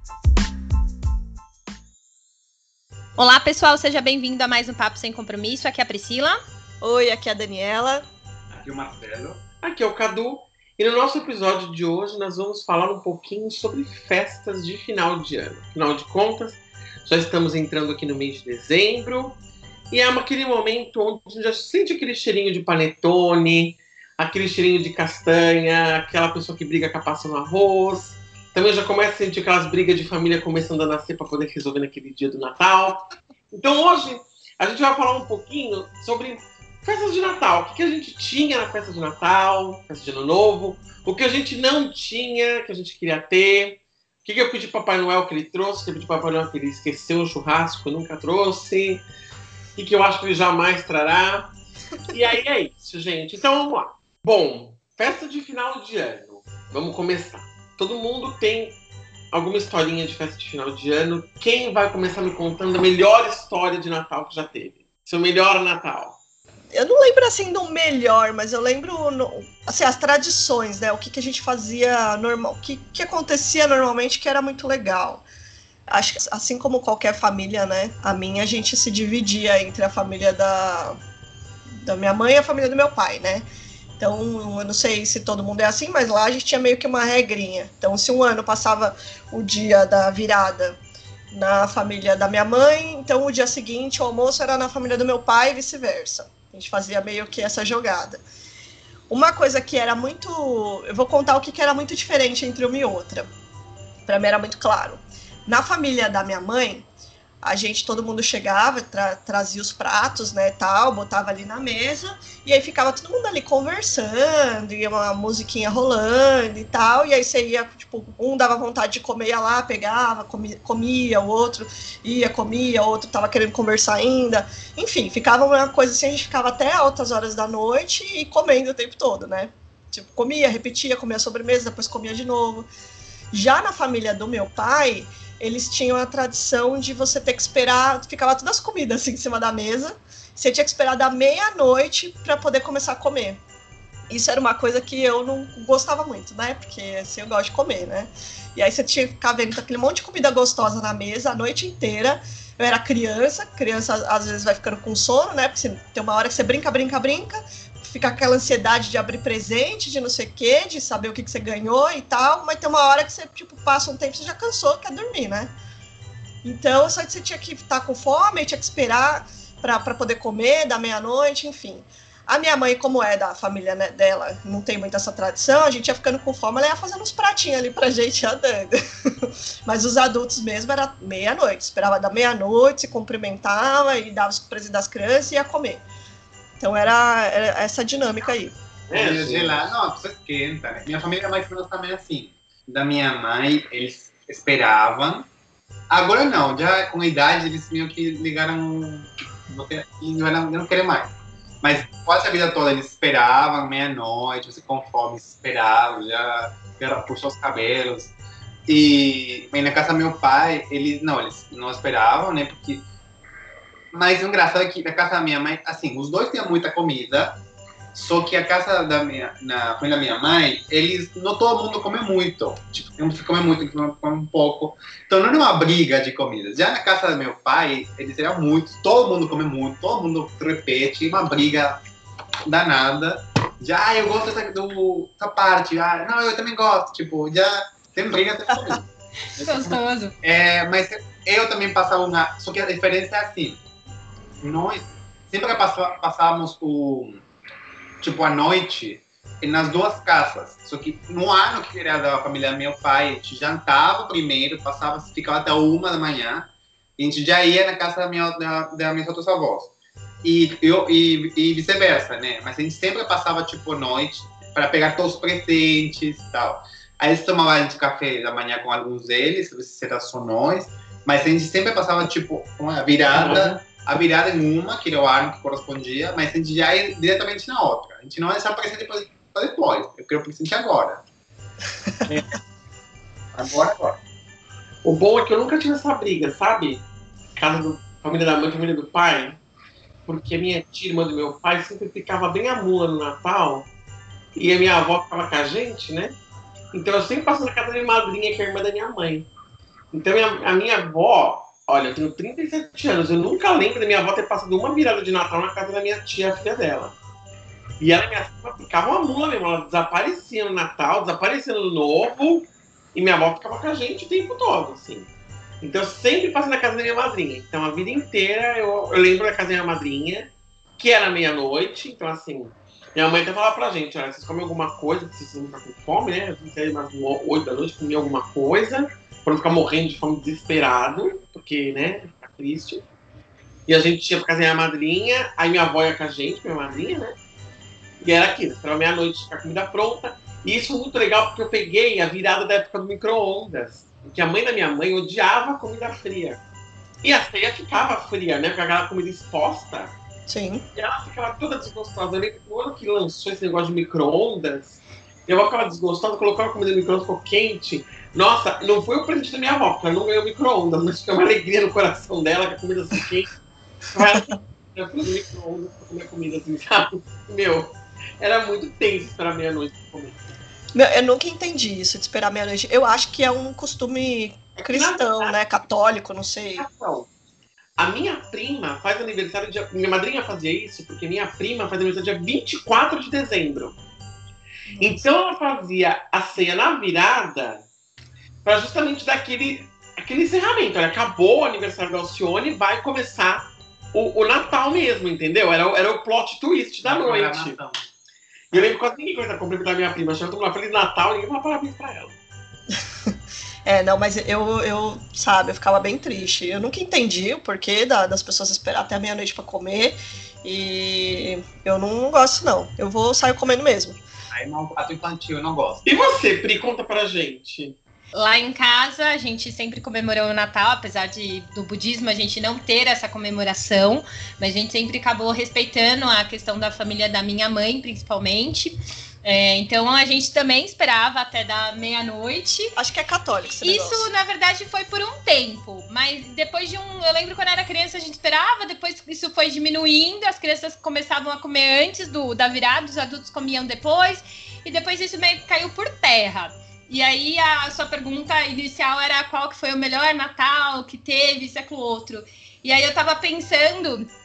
Olá, pessoal, seja bem-vindo a mais um Papo Sem Compromisso. Aqui é a Priscila. Oi, aqui é a Daniela. Aqui é o Marcelo. Aqui é o Cadu. E no nosso episódio de hoje nós vamos falar um pouquinho sobre festas de final de ano. Afinal de contas, já estamos entrando aqui no mês de dezembro e é aquele momento onde a gente já sente aquele cheirinho de panetone, aquele cheirinho de castanha, aquela pessoa que briga com a passa no arroz. Também já começa a sentir aquelas brigas de família começando a nascer para poder resolver naquele dia do Natal. Então hoje a gente vai falar um pouquinho sobre Festas de Natal. O que, a gente tinha na festa de Natal, festa de Ano Novo? O que a gente não tinha, que a gente queria ter? O que, eu pedi para Papai Noel que ele trouxe? Que eu pedi para Papai Noel que ele esqueceu o churrasco, nunca trouxe? O que eu acho que ele jamais trará? E aí é isso, gente. Então vamos lá. Bom, festa de final de ano. Vamos começar. Todo mundo tem alguma historinha de festa de final de ano. Quem vai começar me contando a melhor história de Natal que já teve? Seu melhor Natal? Eu não lembro assim do melhor, mas eu lembro assim, as tradições, né? O que, que a gente fazia normal, o que, que acontecia normalmente que era muito legal. Acho que assim como qualquer família, né? A minha a gente se dividia entre a família da, da minha mãe e a família do meu pai, né? Então, eu não sei se todo mundo é assim, mas lá a gente tinha meio que uma regrinha. Então, se um ano passava o dia da virada na família da minha mãe, então o dia seguinte o almoço era na família do meu pai e vice-versa. A gente fazia meio que essa jogada. Uma coisa que era muito. Eu vou contar o que, que era muito diferente entre uma e outra. Para mim era muito claro. Na família da minha mãe, a gente, todo mundo chegava, tra trazia os pratos, né, tal, botava ali na mesa, e aí ficava todo mundo ali conversando, e uma musiquinha rolando e tal, e aí você ia, tipo, um dava vontade de comer, ia lá, pegava, comia, comia o outro ia, comia, o outro tava querendo conversar ainda, enfim, ficava uma coisa assim, a gente ficava até altas horas da noite e comendo o tempo todo, né, tipo, comia, repetia, comia sobremesa, depois comia de novo. Já na família do meu pai, eles tinham a tradição de você ter que esperar, ficava todas as comidas assim em cima da mesa, você tinha que esperar da meia-noite para poder começar a comer. Isso era uma coisa que eu não gostava muito, né? Porque assim eu gosto de comer, né? E aí você tinha que ficar vendo aquele monte de comida gostosa na mesa a noite inteira. Eu era criança, criança às vezes vai ficando com sono, né? Porque tem uma hora que você brinca, brinca, brinca, fica aquela ansiedade de abrir presente, de não sei o quê, de saber o que, que você ganhou e tal, mas tem uma hora que você, tipo, passa um tempo, você já cansou, quer dormir, né? Então, só que você tinha que estar com fome, tinha que esperar para poder comer da meia-noite, enfim. A minha mãe, como é da família né, dela, não tem muita essa tradição, a gente ia ficando com fome, ela ia fazendo uns pratinhos ali pra gente andando. Mas os adultos mesmo era meia-noite, esperava da meia-noite, se cumprimentava e dava os presentes das crianças e ia comer. Então era, era essa dinâmica aí. É, de lá, não, você esquenta, né? Minha família mais ou também assim. Da minha mãe, eles esperavam. Agora não, já com a idade eles meio que ligaram e não, não querem mais. Mas quase a vida toda eles esperavam, meia-noite, você com fome esperava, já, já puxou os cabelos. E, e na casa do meu pai, eles não, eles não esperavam, né? Porque mas o engraçado é que na casa da minha mãe, assim, os dois tinham muita comida, só que a casa da minha, na família da minha mãe, eles, não todo mundo come muito. Tipo, tem uns que comem muito, tem que come um pouco. Então não é uma briga de comida. Já na casa do meu pai, eles eram muitos, todo mundo come muito, todo mundo repete, uma briga danada. Já, ah, eu gosto dessa, do, dessa parte, ah, não, eu também gosto. Tipo, já tem briga até Gostoso. É, mas eu também passava uma. Só que a diferença é assim nós sempre passávamos o tipo a noite nas duas casas. Só que no ano que era da família meu pai, a gente jantava primeiro, passava, ficava até uma da manhã, e a gente já ia na casa da minha, da, da minhas outros avós. E, eu, e, e vice-versa, né? Mas a gente sempre passava, tipo, noite para pegar todos os presentes e tal. Aí eles tomavam de café da manhã com alguns deles, se era só nós, mas a gente sempre passava, tipo, uma virada a virada em uma, que era o ano que correspondia, mas a gente já ia diretamente na outra. A gente não ia deixar presente para depois. Eu quero presente agora. é. Agora, agora. O bom é que eu nunca tive essa briga, sabe? Casa do família da mãe, família do pai. Porque a minha tia, irmã do meu pai, sempre ficava bem a mula no Natal. E a minha avó ficava com a gente, né? Então eu sempre passo na casa da minha madrinha, que é a irmã da minha mãe. Então a minha avó, olha, eu tenho 37 anos, eu nunca lembro da minha avó ter passado uma virada de Natal na casa da minha tia, filha dela. E ela, minha filha, ficava uma mula mesmo, ela desaparecia no Natal, desaparecia no Novo, e minha avó ficava com a gente o tempo todo, assim. Então eu sempre passo na casa da minha madrinha. Então a vida inteira eu, eu lembro da casa da minha madrinha, que era meia-noite, então assim, minha mãe até falava pra gente, olha, vocês comem alguma coisa, vocês não estão com fome, né? A gente aí mais oito da noite, comer alguma coisa, pra não ficar morrendo de fome desesperado, porque, né, fica triste. E a gente ia pra casa da minha madrinha, aí minha avó ia com a gente, minha madrinha, né? E era aquilo, esperava meia-noite com a comida pronta. E isso foi muito legal porque eu peguei a virada da época do micro-ondas. Porque a mãe da minha mãe odiava comida fria. E a ceia ficava fria, né? Com aquela comida exposta. Sim. E ela ficava toda desgostosa. Eu lembro que no ano que lançou esse negócio de micro-ondas, avó ficava desgostosa, colocou a comida no micro-ondas, ficou quente. Nossa, não foi o presente da minha avó, porque ela não ganhou micro-ondas, mas foi uma alegria no coração dela, que a comida assim quente. Eu no micro-ondas pra comer comida assim, sabe? Meu, era muito tenso para meia-noite pra comer. Eu nunca entendi isso de esperar meia-noite. Eu acho que é um costume cristão, né? Católico, não sei. A minha prima faz aniversário dia. Minha madrinha fazia isso porque minha prima faz aniversário dia 24 de dezembro. Então ela fazia a ceia na virada para justamente dar aquele, aquele encerramento. Olha, acabou o aniversário da Alcione, vai começar o, o Natal mesmo, entendeu? Era, era o plot twist da noite. E eu lembro quase ninguém coisa cumprimentar minha prima, achando todo mundo Feliz Natal, ninguém falava parabéns pra ela. É, não, mas eu, eu, sabe, eu ficava bem triste. Eu nunca entendi o porquê da, das pessoas esperar até meia-noite para comer. E eu não gosto, não. Eu vou sair comendo mesmo. Aí não, prato infantil, eu não gosto. E você, Pri, conta pra gente. Lá em casa, a gente sempre comemorou o Natal, apesar de do budismo a gente não ter essa comemoração, mas a gente sempre acabou respeitando a questão da família da minha mãe, principalmente. É, então a gente também esperava até da meia-noite. Acho que é católico. Esse Isso, negócio. na verdade, foi por um tempo. Mas depois de um. Eu lembro quando era criança, a gente esperava, depois isso foi diminuindo, as crianças começavam a comer antes do, da virada, os adultos comiam depois, e depois isso meio que caiu por terra. E aí a sua pergunta inicial era qual que foi o melhor Natal que teve, aquilo, outro. E aí eu tava pensando,